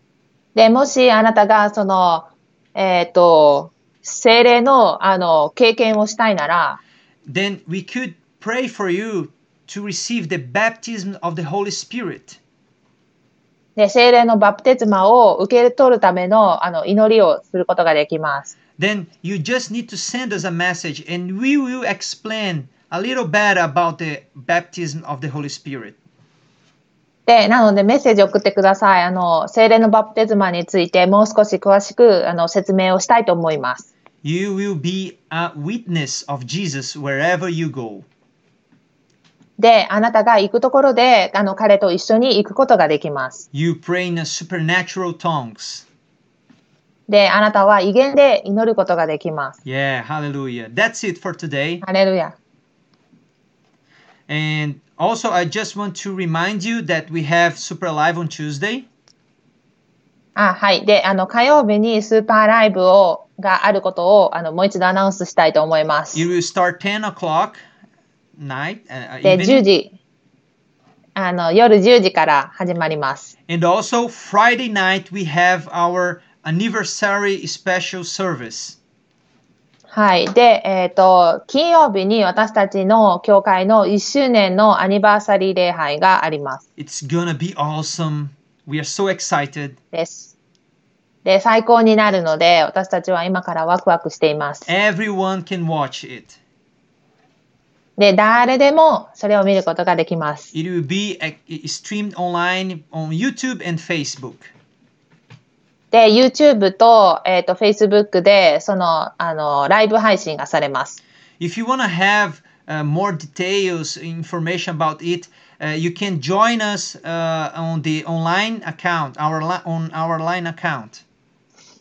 で、もしあなたがその、えっ、と、精霊のあの経験をしたいなら、 then we could pray for you to receive the baptism of the Holy Spirit. で精霊のバプテスマを受け取るためのあの祈りをすることができます。 Then you just need to send us a message and we will explain a little bit about the baptism of the Holy Spirit. で、なのでメッセージを送ってください。あの、精霊のバプテスマについてもう少し詳しくあの説明をしたいと思います。 You will be a witness of Jesus wherever you go. で、あなたが行くところで、あの、彼と一緒に行くことができます。 You pray in a supernatural tongues. で、あなたは威厳で祈ることができます。 Yeah, hallelujah. That's it for today. ハレルヤ。 And also, I just want to remind you that we have Super Live on Tuesday. あ、はい。で、あの、火曜日にスーパーライブを、があることを、あの、もう一度アナウンスしたいと思います It。will start 10 o'clock night. Uh, で、 evening. 10時、あの、夜10時から始まります。 And also, Friday night, we have our anniversary special service. はい。で、えっ、と、金曜日に私たちの教会の1周年のアニバーサリー礼拝があります。 It's gonna be awesome. We are so excited. です。で、最高になるので、私たちは今からワクワクしています。 Everyone can watch it. で、誰でもそれを見ることができます。 It will be uh, streamed online on YouTube and Facebook. で、YouTube と、えっ、と、Facebook で、その、あの、ライブ配信がされます。 If you want to have uh, more details, information about it, uh, you can join us uh, on the online account, our li- on our line account.